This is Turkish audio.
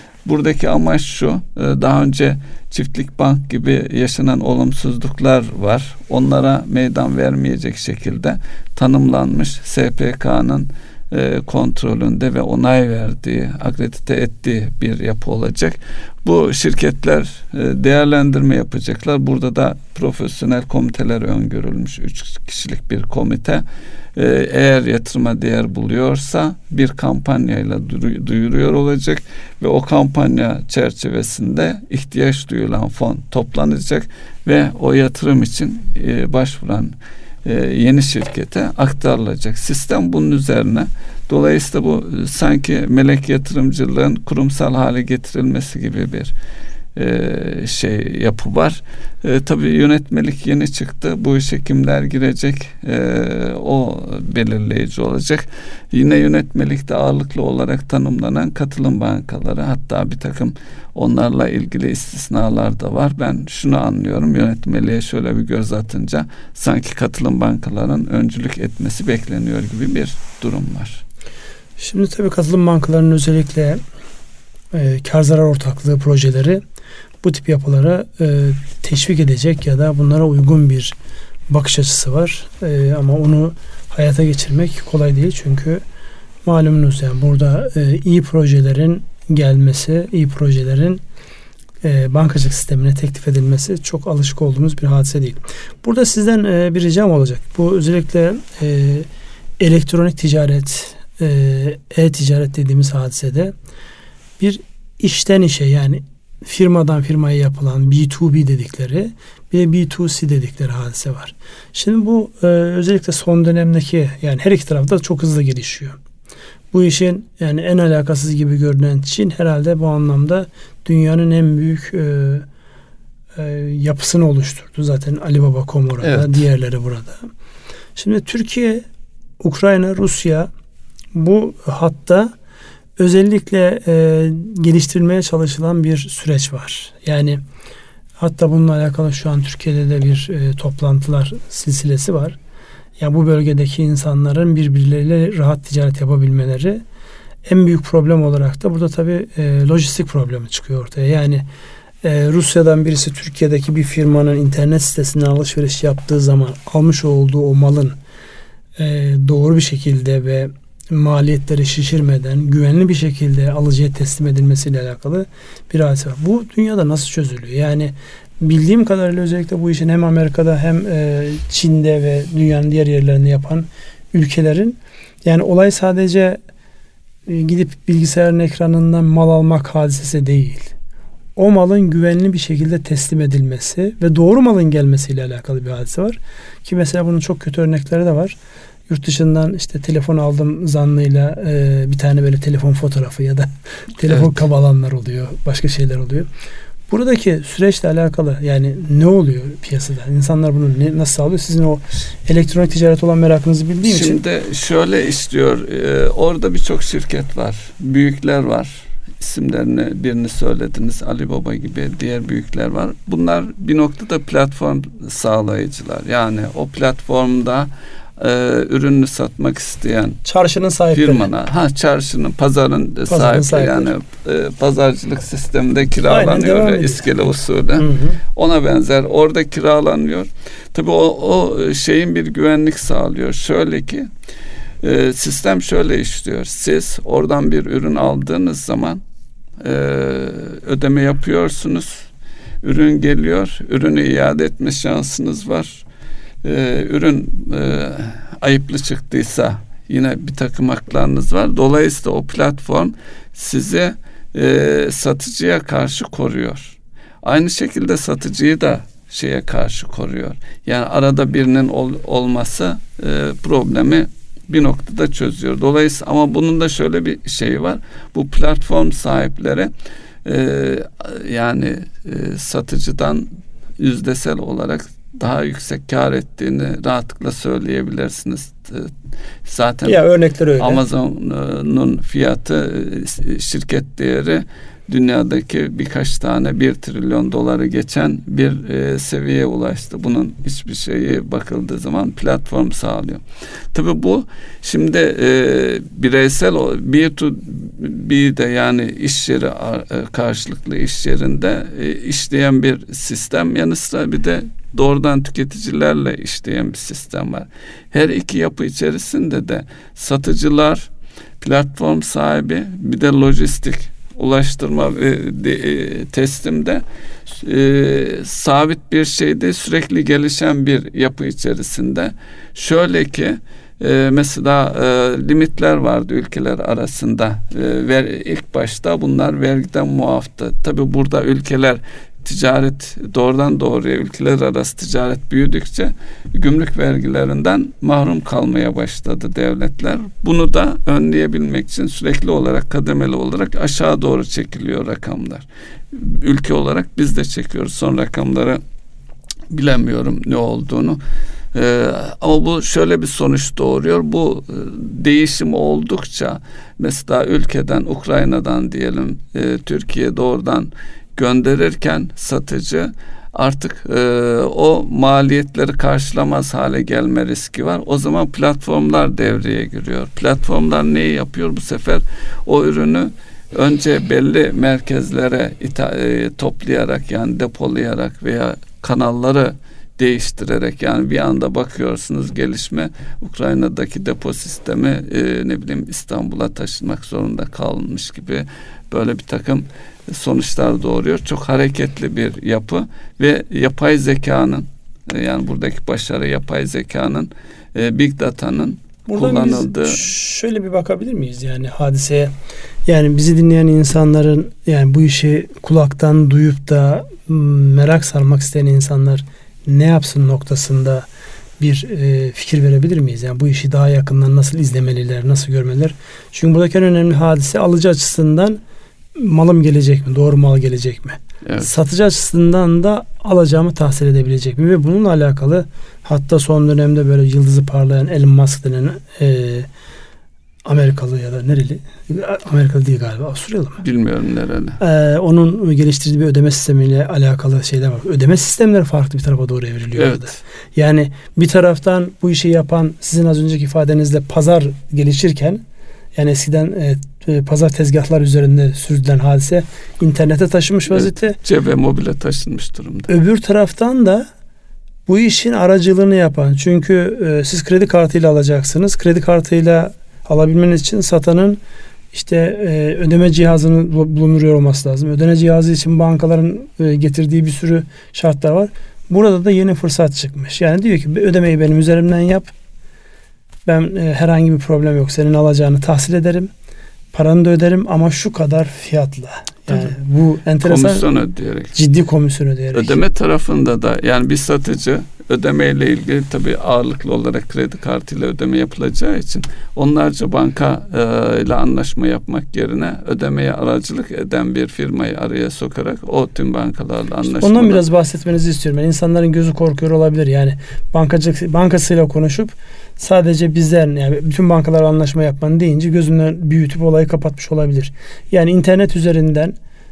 Buradaki amaç şu, e, daha önce çiftlik bank gibi yaşanan olumsuzluklar var. Onlara meydan vermeyecek şekilde tanımlanmış SPK'nın e, kontrolünde ve onay verdiği, akredite ettiği bir yapı olacak. Bu şirketler e, değerlendirme yapacaklar. Burada da profesyonel komiteler öngörülmüş. Üç kişilik bir komite. E, eğer yatırıma değer buluyorsa bir kampanyayla duyuruyor olacak ve o kampanya çerçevesinde ihtiyaç duyulan fon toplanacak ve o yatırım için e, başvuran e, yeni şirkete aktarılacak. Sistem bunun üzerine. Dolayısıyla bu e, sanki melek yatırımcılığın kurumsal hale getirilmesi gibi bir e, şey yapı var. E, tabii yönetmelik yeni çıktı. Bu işe kimler girecek e, o belirleyici olacak. Yine yönetmelikte ağırlıklı olarak tanımlanan katılım bankaları hatta bir takım onlarla ilgili istisnalar da var. Ben şunu anlıyorum yönetmeliğe şöyle bir göz atınca sanki katılım bankaların öncülük etmesi bekleniyor gibi bir durum var. Şimdi tabii katılım bankalarının özellikle e, kar zarar ortaklığı projeleri bu tip yapılara e, teşvik edecek ya da bunlara uygun bir bakış açısı var. E, ama onu hayata geçirmek kolay değil çünkü malumunuz yani burada e, iyi projelerin gelmesi, iyi projelerin e, bankacılık sistemine teklif edilmesi çok alışık olduğumuz bir hadise değil. Burada sizden e, bir ricam olacak. Bu özellikle e, elektronik ticaret, e, e-ticaret dediğimiz hadisede bir işten işe yani firmadan firmaya yapılan B2B dedikleri bir de B2C dedikleri hadise var. Şimdi bu e, özellikle son dönemdeki yani her iki tarafta çok hızlı gelişiyor. Bu işin yani en alakasız gibi görünen Çin herhalde bu anlamda dünyanın en büyük e, e, yapısını oluşturdu. Zaten Alibaba.com orada, evet. diğerleri burada. Şimdi Türkiye, Ukrayna, Rusya bu hatta özellikle e, geliştirilmeye çalışılan bir süreç var. Yani hatta bununla alakalı şu an Türkiye'de de bir e, toplantılar silsilesi var. Ya yani bu bölgedeki insanların birbirleriyle rahat ticaret yapabilmeleri en büyük problem olarak da burada tabii e, lojistik problemi çıkıyor ortaya. Yani e, Rusya'dan birisi Türkiye'deki bir firmanın internet sitesinden alışveriş yaptığı zaman almış olduğu o malın e, doğru bir şekilde ve maliyetleri şişirmeden güvenli bir şekilde alıcıya teslim edilmesiyle alakalı bir hadise var. Bu dünyada nasıl çözülüyor? Yani bildiğim kadarıyla özellikle bu işin hem Amerika'da hem e, Çin'de ve dünyanın diğer yerlerinde yapan ülkelerin yani olay sadece e, gidip bilgisayarın ekranından mal almak hadisesi değil. O malın güvenli bir şekilde teslim edilmesi ve doğru malın gelmesiyle alakalı bir hadise var. Ki mesela bunun çok kötü örnekleri de var yurt dışından işte telefon aldım zannıyla e, bir tane böyle telefon fotoğrafı ya da telefon evet. kabalanlar oluyor. Başka şeyler oluyor. Buradaki süreçle alakalı yani ne oluyor piyasada? İnsanlar bunu ne, nasıl sağlıyor? Sizin o elektronik ticaret olan merakınızı bildiğim Şimdi için. Şimdi şöyle istiyor. E, orada birçok şirket var. Büyükler var. İsimlerini birini söylediniz. Ali Baba gibi diğer büyükler var. Bunlar bir noktada platform sağlayıcılar. Yani o platformda e, ürününü satmak isteyen çarşının sahipleri. Firmana, ha çarşının, pazarın, pazarın sahibi yani e, pazarcılık sisteminde kiralanıyor Aynen, iskele usulü. Hı hı. Ona benzer orada kiralanıyor. Tabii o, o şeyin bir güvenlik sağlıyor. Şöyle ki e, sistem şöyle işliyor. Siz oradan bir ürün aldığınız zaman e, ödeme yapıyorsunuz. Ürün geliyor. Ürünü iade etme şansınız var e, ürün e, ayıplı çıktıysa yine bir takım haklarınız var. Dolayısıyla o platform sizi e, satıcıya karşı koruyor. Aynı şekilde satıcıyı da şeye karşı koruyor. Yani arada birinin ol, olması e, problemi bir noktada çözüyor. Dolayısıyla ama bunun da şöyle bir şey var. Bu platform sahipleri e, yani e, satıcıdan yüzdesel olarak daha yüksek kar ettiğini rahatlıkla söyleyebilirsiniz. Zaten ya örnekler öyle. Amazon'un fiyatı şirket değeri dünyadaki birkaç tane bir trilyon doları geçen bir e, seviyeye ulaştı. Bunun hiçbir şeyi bakıldığı zaman platform sağlıyor. Tabi bu şimdi e, bireysel bir to bir de yani iş yeri e, karşılıklı iş yerinde e, işleyen bir sistem yanı sıra bir de doğrudan tüketicilerle işleyen bir sistem var. Her iki yapı içerisinde de satıcılar, platform sahibi bir de lojistik ulaştırma ve de, e, teslimde e, sabit bir şeyde sürekli gelişen bir yapı içerisinde. Şöyle ki e, mesela e, limitler vardı ülkeler arasında. E, ver, ilk başta bunlar vergiden muaftı. Tabi burada ülkeler ticaret doğrudan doğruya ülkeler arası ticaret büyüdükçe gümrük vergilerinden mahrum kalmaya başladı devletler. Bunu da önleyebilmek için sürekli olarak kademeli olarak aşağı doğru çekiliyor rakamlar. Ülke olarak biz de çekiyoruz son rakamları bilemiyorum ne olduğunu. Ee, ama bu şöyle bir sonuç doğuruyor. Bu e, değişim oldukça mesela ülkeden Ukrayna'dan diyelim e, Türkiye doğrudan gönderirken satıcı artık e, o maliyetleri karşılamaz hale gelme riski var. O zaman platformlar devreye giriyor. Platformlar neyi yapıyor bu sefer? O ürünü önce belli merkezlere ita- e, toplayarak yani depolayarak veya kanalları değiştirerek yani bir anda bakıyorsunuz gelişme Ukrayna'daki depo sistemi e, ne bileyim İstanbul'a taşınmak zorunda kalmış gibi böyle bir takım sonuçlar doğuruyor. Çok hareketli bir yapı ve yapay zekanın e, yani buradaki başarı yapay zekanın e, big data'nın Buradan kullanıldı. Biz şöyle bir bakabilir miyiz yani hadiseye? Yani bizi dinleyen insanların yani bu işi kulaktan duyup da merak sarmak isteyen insanlar ne yapsın noktasında bir e, fikir verebilir miyiz? Yani bu işi daha yakından nasıl izlemeliler, nasıl görmeliler? Çünkü buradaki en önemli hadise alıcı açısından malım gelecek mi? Doğru mal gelecek mi? Evet. Satıcı açısından da alacağımı tahsil edebilecek mi? Ve bununla alakalı hatta son dönemde böyle yıldızı parlayan Elon Musk denen e, Amerikalı ya da nereli? Amerikalı değil galiba. Avusturyalı mı? Bilmiyorum nereli. Ee, onun geliştirdiği bir ödeme sistemiyle alakalı şeyler var. Ödeme sistemleri farklı bir tarafa doğru evriliyor evet. orada. Yani bir taraftan bu işi yapan sizin az önceki ifadenizle pazar gelişirken yani eskiden e, e pazar tezgahlar üzerinde sürdülen hadise internete taşımış vaziyette. Evet, cebe mobile taşınmış durumda. Öbür taraftan da bu işin aracılığını yapan çünkü e, siz kredi kartıyla alacaksınız. Kredi kartıyla alabilmeniz için satanın işte e, ödeme cihazını bulunduruyor olması lazım. Ödeme cihazı için bankaların e, getirdiği bir sürü şartlar var. Burada da yeni fırsat çıkmış. Yani diyor ki ödemeyi benim üzerimden yap. Ben e, herhangi bir problem yok. Senin alacağını tahsil ederim. Paranı da öderim ama şu kadar fiyatla. Yani bu enteresan. Komisyon ödeyerek. Ciddi komisyon ödeyerek. Ödeme tarafında da yani bir satıcı ödemeyle ilgili tabii ağırlıklı olarak kredi kartıyla ödeme yapılacağı için onlarca banka e, ile anlaşma yapmak yerine ödemeye aracılık eden bir firmayı araya sokarak o tüm bankalarla anlaşma. ondan biraz bahsetmenizi istiyorum. Yani insanların gözü korkuyor olabilir. Yani bankacı bankasıyla konuşup sadece bizden yani bütün bankalar anlaşma yapmanı deyince gözünden büyütüp olayı kapatmış olabilir. Yani internet üzerinden